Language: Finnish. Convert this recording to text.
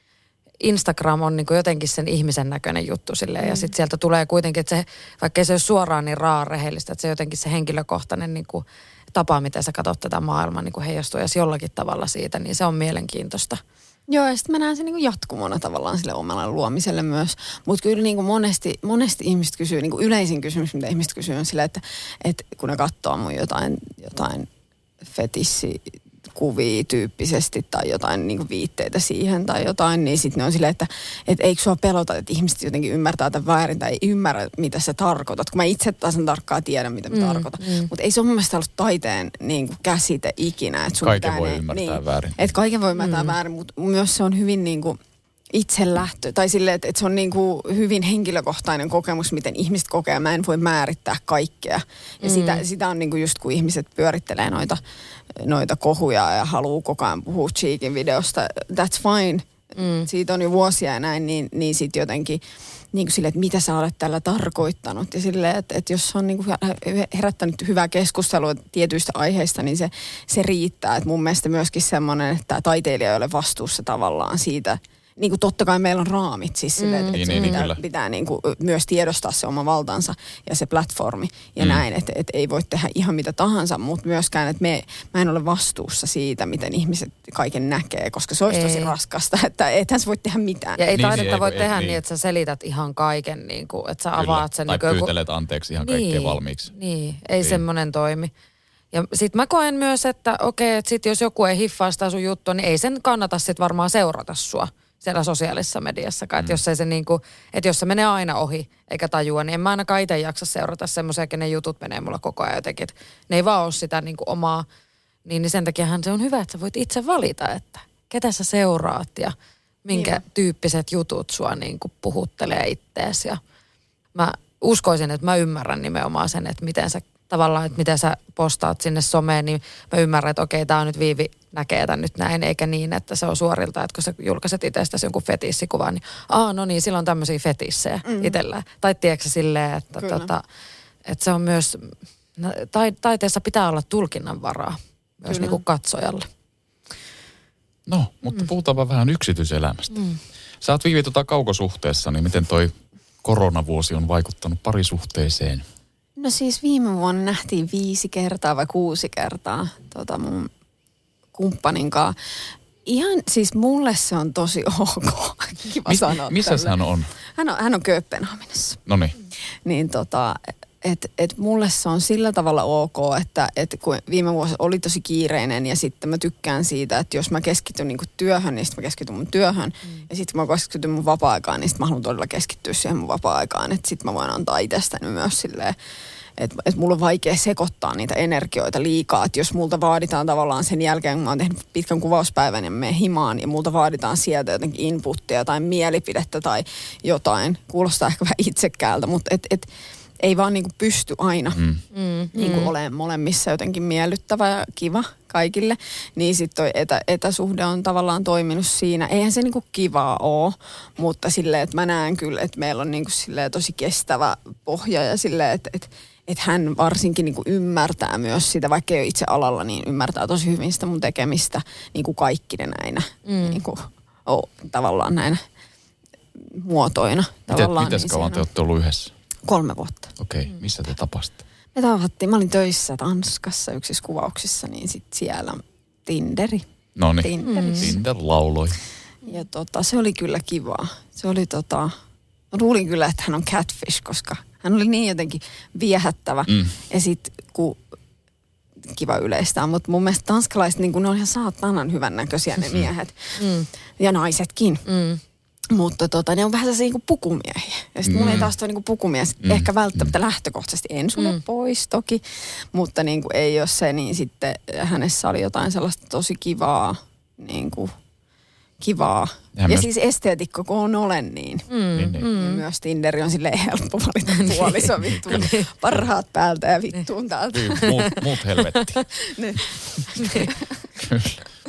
Instagram on niin jotenkin sen ihmisen näköinen juttu silleen, mm. ja sitten sieltä tulee kuitenkin, että se, vaikka se ole suoraan niin rehellistä, että se jotenkin se henkilökohtainen niin kuin, tapa, miten sä katsot tätä maailmaa niin heijastuu edes jollakin tavalla siitä, niin se on mielenkiintoista. Joo, ja sitten mä näen sen niin jatkumona tavallaan sille omalle luomiselle myös. Mutta kyllä niin kuin monesti, monesti ihmiset kysyy, niin kuin yleisin kysymys, mitä ihmiset kysyy on sille, että, että kun ne katsoo mun jotain, jotain fetissikuvia tyyppisesti tai jotain niin kuin viitteitä siihen tai jotain, niin sitten ne on silleen, että, että eikö sua pelota, että ihmiset jotenkin ymmärtää tämän väärin tai ei ymmärrä, mitä sä tarkoitat. Kun mä itse taas tarkkaan tiedän, mitä mä Mm, tarkoitan. mm. Mutta ei se ole mun mielestä ollut taiteen niin kuin käsite ikinä. Että sun Kaiken voi ne- ymmärtää niin, väärin. Että kaiken voi ymmärtää mm. väärin, mutta myös se on hyvin niin kuin itselähtö. Tai silleen, että, että se on niin kuin hyvin henkilökohtainen kokemus, miten ihmiset kokee. Mä en voi määrittää kaikkea. Ja mm. sitä, sitä on niin kuin just kun ihmiset pyörittelee noita, noita kohuja ja haluaa koko ajan puhua Cheekin videosta. That's fine. mm. siitä on jo vuosia ja näin, niin, niin sitten jotenkin niin kuin sille, että mitä sä olet tällä tarkoittanut. Ja sille, että, että jos on niin kuin herättänyt hyvää keskustelua tietyistä aiheista, niin se, se riittää. Että mun mielestä myöskin semmoinen, että taiteilija ei ole vastuussa tavallaan siitä, niin kuin totta kai meillä on raamit siis sille, mm. että Niin, niin, niin, pitää, kyllä. pitää niin kuin myös tiedostaa se oma valtansa ja se platformi ja mm. näin, että, että ei voi tehdä ihan mitä tahansa, mutta myöskään, että me, mä en ole vastuussa siitä, miten ihmiset kaiken näkee, koska se olisi Ei. tosi raskasta, että ethän sä voi tehdä mitään. Ja ei Niin, taidetta niin, ei voi voi- tehdä niin. niin, että sä selität ihan kaiken, niin kuin, että sä Kyllä. avaat sen. tai niin kuin joku- pyytelet anteeksi ihan kaikkea valmiiksi. Niin, ei Niin. semmoinen toimi. Ja sit mä koen myös, että okei, että sit jos joku ei hiffaa sitä sun juttua, niin ei sen kannata sit varmaan seurata sua siellä sosiaalisessa mediassakaan. Mm. Että jos, ei se niinku, että jos se menee aina ohi eikä tajua, niin en mä ainakaan itse jaksa seurata semmoisia, kenen jutut menee mulla koko ajan jotenkin. Että ne ei vaan ole sitä niinku omaa, niin, niin sen takiahan se on hyvä, että sä voit itse valita, että ketä sä seuraat ja minkä Niinpä. tyyppiset jutut sua niinku puhuttelee ittees. Ja mä uskoisin, että mä ymmärrän nimenomaan sen, että miten sä tavallaan, että miten sä postaat sinne someen, niin mä ymmärrän, että okei, tää on nyt Viivi näkee tämän nyt näin, eikä niin, että se on suorilta, että kun sä julkaiset itsestäsi jonkun fetissikuvan, niin aa, no niin, sillä on tämmöisiä fetissejä mm. itsellä. Tai tiedätkö silleen, että, Kyllä. tota, että se on myös, no, tai, taiteessa pitää olla tulkinnanvaraa myös niin kuin katsojalle. No, mutta mm. puhutaanpa vähän yksityiselämästä. Mm. Sä oot Viivi tota kaukosuhteessa, niin miten toi koronavuosi on vaikuttanut parisuhteeseen? No siis viime vuonna nähtiin viisi kertaa vai kuusi kertaa tota mun kumppanin kanssa. Ihan siis mulle se on tosi ok. Kiva Mi- sanoa missä tällä. hän on? Hän on, hän on Kööpenhaminassa. No niin. Niin tota, että et mulle se on sillä tavalla ok, että et kun viime vuosi oli tosi kiireinen ja sitten mä tykkään siitä, että jos mä keskityn niinku työhön, niin sitten mä keskityn mun työhön. Mm. Ja sitten kun mä keskityn mun vapaa-aikaan, niin sitten mä haluan todella keskittyä siihen mun vapaa-aikaan. Että sitten mä voin antaa itsestäni myös silleen, että et mulla on vaikea sekoittaa niitä energioita liikaa. Että jos multa vaaditaan tavallaan sen jälkeen, kun mä oon tehnyt pitkän kuvauspäivän ja menen himaan, ja multa vaaditaan sieltä jotenkin inputtia tai mielipidettä tai jotain. Kuulostaa ehkä vähän itsekkäältä, mutta et, et, ei vaan niinku pysty aina Mm. mm. niinku mm. olemaan molemmissa jotenkin miellyttävä ja kiva kaikille. Niin sitten toi etä, etäsuhde on tavallaan toiminut siinä. Eihän se niinku kivaa ole, mutta silleen, että mä näen kyllä, että meillä on niinku tosi kestävä pohja ja silleen, että et, et hän varsinkin niinku ymmärtää myös sitä, vaikka ei ole itse alalla, niin ymmärtää tosi hyvin sitä mun tekemistä niinku kaikkine näinä mm. niinku, oh, tavallaan näinä muotoina. Miten, Tavallaan, mites niin kauan te olette ollut yhdessä? Kolme vuotta. Okei, okay. missä te tapasitte? Me tavattiin, mä olin töissä Tanskassa yksissä kuvauksissa, niin sit siellä Tinderi. No niin, Tinderissä. Tinder lauloi. Ja tota, se oli kyllä kivaa. Se oli tota, luulin kyllä, että hän on catfish, koska hän oli niin jotenkin viehättävä. Mm. Ja sit kun kiva yleistää, mutta mun mielestä tanskalaiset, niin kun ne on ihan saatanan hyvän näköisiä ne miehet. Mm. Ja naisetkin. Mm. Mutta tota, ne on vähän sellaisia niin pukumiehiä. Ja sitten mm. mulla ei taas ole niin pukumies. Mm. Ehkä välttämättä lähtökohtaisesti en sulle mm. pois toki. Mutta niin kuin ei ole se, niin sitten hänessä oli jotain sellaista tosi kivaa. Niin kuin, kivaa. Ja Ja, siis esteetikko kun on olen, niin, Mm. Niin, niin. mm. myös Tinderi on silleen helppo valita puoliso vittuun. Parhaat päältä ja vittuun täältä. Niin, muut, muut helvetti. Niin.